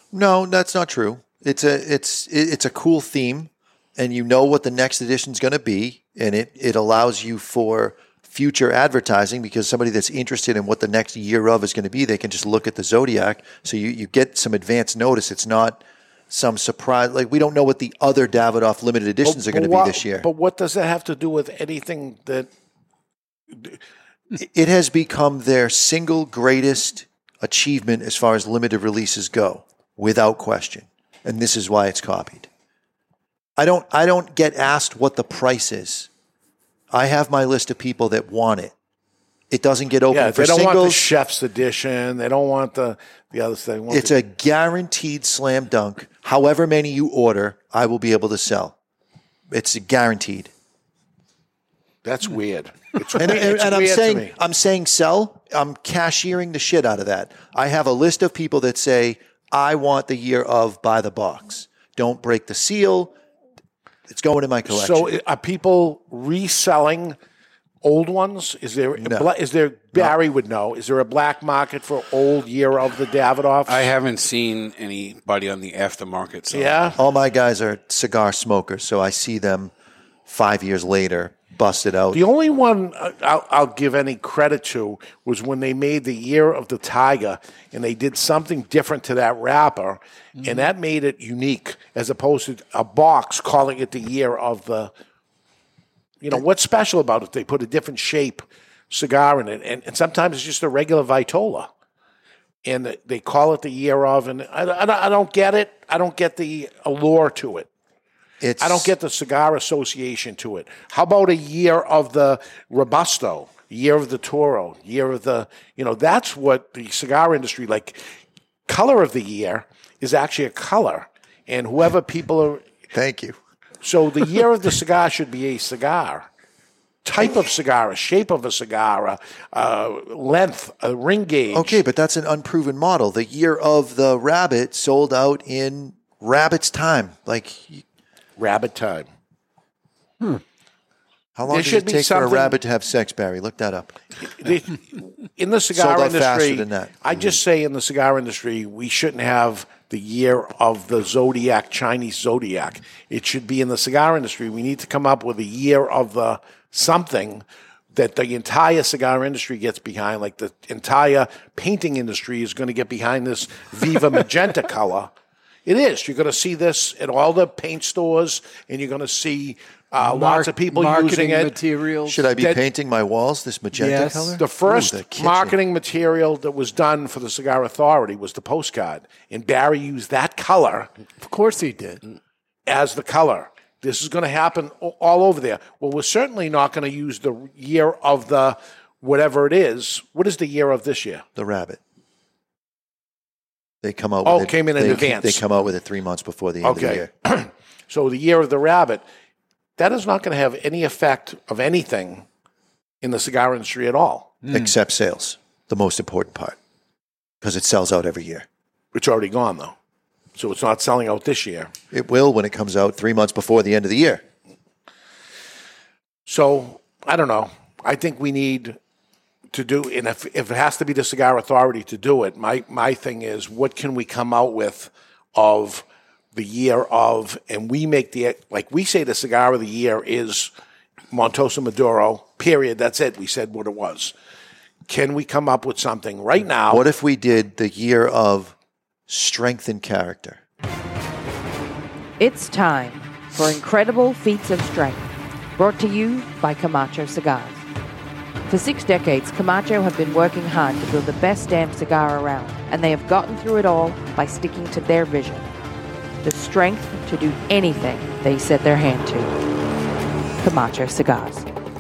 No, that's not true. It's a it's it- it's a cool theme, and you know what the next edition's going to be, and it it allows you for future advertising because somebody that's interested in what the next year of is going to be, they can just look at the zodiac. So you you get some advance notice. It's not some surprise. Like we don't know what the other Davidoff limited editions are going to But be wha- this year. But what does that have to do with anything that it has become their single greatest achievement as far as limited releases go, without question. And this is why it's copied. I don't I don't get asked what the price is. I have my list of people that want it. It doesn't get open Yeah, for they don't want the singles. chef's edition. They don't want the the other thing. They want it's the- a guaranteed slam dunk. However many you order, I will be able to sell. It's guaranteed. that's weird. It's And, weird. and, it's and I'm weird to saying, me. I'm saying sell. I'm cashiering the shit out of that. I have a list of people that say, I want the year of by the box. Don't break the seal. It's going in my collection. so uh, are people reselling old ones? Is there a bla- is there Barry would know? Is there a black market for old year of the Davidoff? I haven't seen anybody on the aftermarket. So yeah. All my guys are cigar smokers, so I see them five years later busted out. The only one uh, I'll, I'll give any credit to was when they made the year of the tiger, and they did something different to that wrapper, and that made it unique as opposed to a box calling it the year of the. You know what's special about it? They put a different shape cigar in it, and, and sometimes it's just a regular vitola, and they call it the year of, and I, I don't- I don't get it. I don't get the allure to it. It's, I don't get the cigar association to it. How about a year of the Robusto, year of the Toro, year of the, you know, that's what the cigar industry, like, color of the year is actually a color. And whoever people are, Thank you. so the year of the cigar should be a cigar. Type of cigar, a shape of a cigar, a, uh, length, a ring gauge. Okay, but that's an unproven model. The year of the rabbit sold out in rabbit's time. Like, Rabbit time. how long There does should it be take for a something- rabbit to have sex, Barry? Look that up. the- in the cigar Sold out industry, faster than that. Mm-hmm. I just say in the cigar industry, we shouldn't have the year of the zodiac, Chinese zodiac. It should be in the cigar industry. We need to come up with a year of the something that the entire cigar industry gets behind, like the entire painting industry is going to get behind this Viva Magenta color. It is. You're going to see this at all the paint stores, and you're going to see uh, lots of people marketing using it. materials. Should I be That- painting my walls this magenta Yes. color? The first Ooh, the kitchen. marketing material that was done for the Cigar Authority was the postcard, and Barry used that color Of course he did. as the color. This is going to happen o- all over there. Well, we're certainly not going to use the year of the whatever it is. What is the year of this year? The rabbit. They come out. Oh, with it, came in in they, advance. They come out with it three months before the end of the Okay. year. so the year of the rabbit, that is not going to have any effect of anything in the cigar industry at all. except sales, the most important part, because it sells out every year. It's already gone though. So it's not selling out this year. It will when it comes out three months before the end of the year. So I don't know. I think we need to do, and if, if it has to be the cigar authority to do it, my my thing is, what can we come out with of the year of, and we make the like we say the cigar of the year is Montosa Maduro. Period. That's it. We said what it was. Can we come up with something right now? What if we did the year of strength and character? It's time for incredible feats of strength, brought to you by Camacho Cigars. For six decades, Camacho have been working hard to build the best damn cigar around, and they have gotten through it all by sticking to their vision the strength to do anything they set their hand to. Camacho Cigars.